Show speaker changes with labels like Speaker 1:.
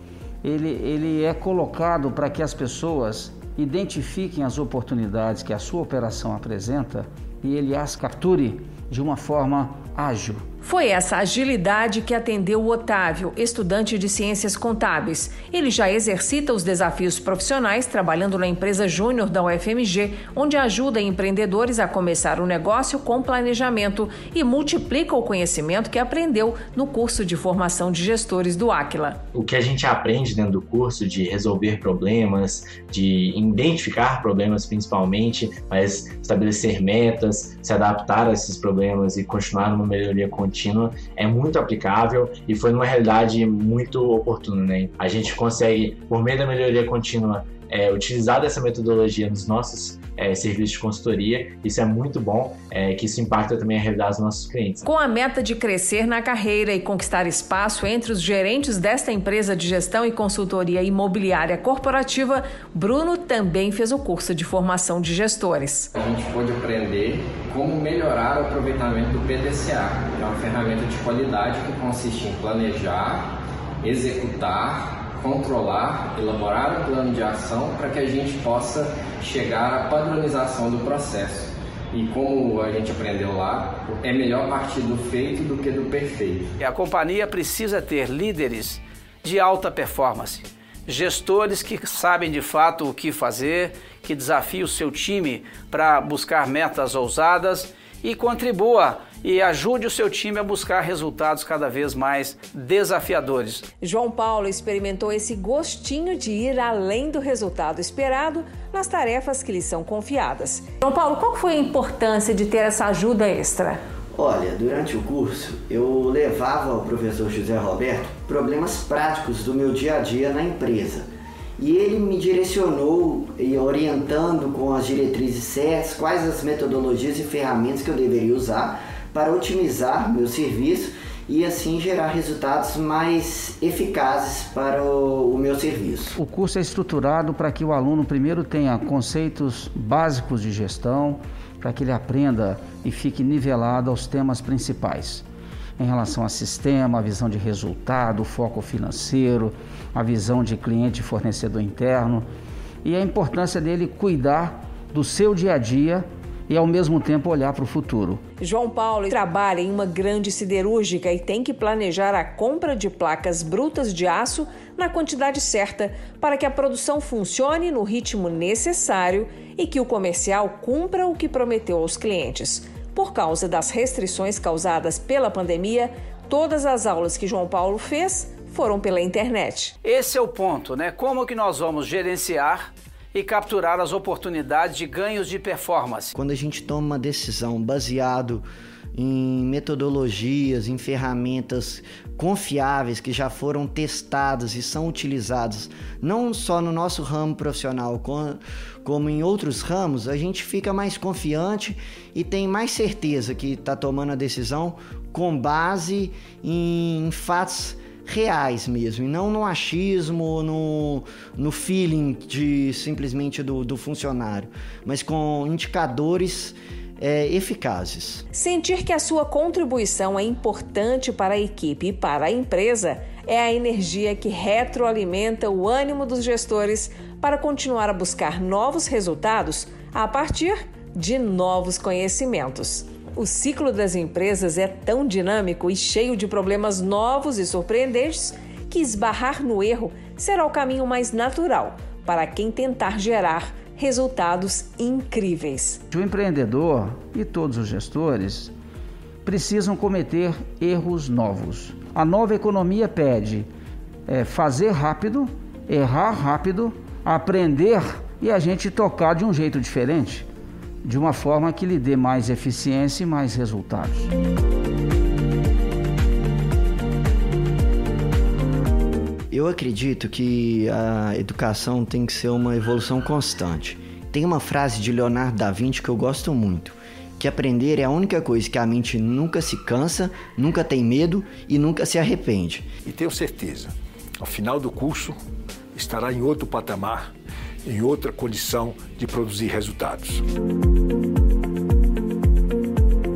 Speaker 1: Ele, ele é colocado para que as pessoas identifiquem as oportunidades que a sua operação apresenta e ele as capture de uma forma ágil.
Speaker 2: Foi essa agilidade que atendeu o Otávio, estudante de ciências contábeis. Ele já exercita os desafios profissionais trabalhando na empresa Júnior da UFMG, onde ajuda empreendedores a começar o negócio com planejamento e multiplica o conhecimento que aprendeu no curso de formação de gestores do Aquila.
Speaker 3: O que a gente aprende dentro do curso de resolver problemas, de identificar problemas principalmente, mas estabelecer metas, se adaptar a esses problemas e continuar numa melhoria contínua contínua é muito aplicável e foi numa realidade muito oportuna. Né? A gente consegue, por meio da melhoria contínua, é, utilizar dessa metodologia nos nossos é, serviços de consultoria. Isso é muito bom, é, que isso impacta também a realidade dos nossos clientes.
Speaker 2: Com a meta de crescer na carreira e conquistar espaço entre os gerentes desta empresa de gestão e consultoria imobiliária corporativa, Bruno também fez o curso de formação de gestores.
Speaker 4: A gente pôde aprender como melhorar o aproveitamento do PDCA, que é uma ferramenta de qualidade que consiste em planejar, executar controlar, elaborar um plano de ação para que a gente possa chegar à padronização do processo. E como a gente aprendeu lá, é melhor partir do feito do que do perfeito.
Speaker 5: A companhia precisa ter líderes de alta performance, gestores que sabem de fato o que fazer, que desafiam o seu time para buscar metas ousadas e contribua e ajude o seu time a buscar resultados cada vez mais desafiadores.
Speaker 2: João Paulo experimentou esse gostinho de ir além do resultado esperado nas tarefas que lhe são confiadas. João Paulo, qual foi a importância de ter essa ajuda extra?
Speaker 6: Olha, durante o curso eu levava ao professor José Roberto problemas práticos do meu dia a dia na empresa. E ele me direcionou e orientando com as diretrizes certas quais as metodologias e ferramentas que eu deveria usar para otimizar meu serviço e assim gerar resultados mais eficazes para o, o, meu serviço.
Speaker 1: O curso é estruturado para que o aluno primeiro tenha conceitos básicos de gestão, para que ele aprenda e fique nivelado aos temas principais. Em relação a sistema, a visão de resultado, o foco financeiro, a visão de cliente e fornecedor interno e a importância dele cuidar do seu dia a dia e ao mesmo tempo olhar para o futuro.
Speaker 2: João Paulo trabalha em uma grande siderúrgica e tem que planejar a compra de placas brutas de aço na quantidade certa para que a produção funcione no ritmo necessário e que o comercial cumpra o que prometeu aos clientes. Por causa das restrições causadas pela pandemia, todas as aulas que João Paulo fez foram pela internet.
Speaker 5: Esse é o ponto, né? Como que nós vamos gerenciar e capturar as oportunidades de ganhos de performance.
Speaker 6: Quando a gente toma uma decisão baseado em metodologias, em ferramentas confiáveis que já foram testadas e são utilizadas não só no nosso ramo profissional, como em outros ramos, a gente fica mais confiante e tem mais certeza que está tomando a decisão com base em fatos reais mesmo, e não no achismo, no, no feeling de simplesmente do, do funcionário, mas com indicadores é, eficazes.
Speaker 2: Sentir que a sua contribuição é importante para a equipe e para a empresa é a energia que retroalimenta o ânimo dos gestores para continuar a buscar novos resultados a partir de novos conhecimentos. O ciclo das empresas é tão dinâmico e cheio de problemas novos e surpreendentes que esbarrar no erro será o caminho mais natural para quem tentar gerar resultados incríveis.
Speaker 1: O empreendedor e todos os gestores precisam cometer erros novos. A nova economia pede é, fazer rápido, errar rápido, aprender e a gente tocar de um jeito diferente de uma forma que lhe dê mais eficiência e mais resultados.
Speaker 6: Eu acredito que a educação tem que ser uma evolução constante. Tem uma frase de Leonardo da Vinci que eu gosto muito, que aprender é a única coisa que a mente nunca se cansa, nunca tem medo e nunca se arrepende.
Speaker 7: E tenho certeza, ao final do curso estará em outro patamar em outra condição de produzir resultados.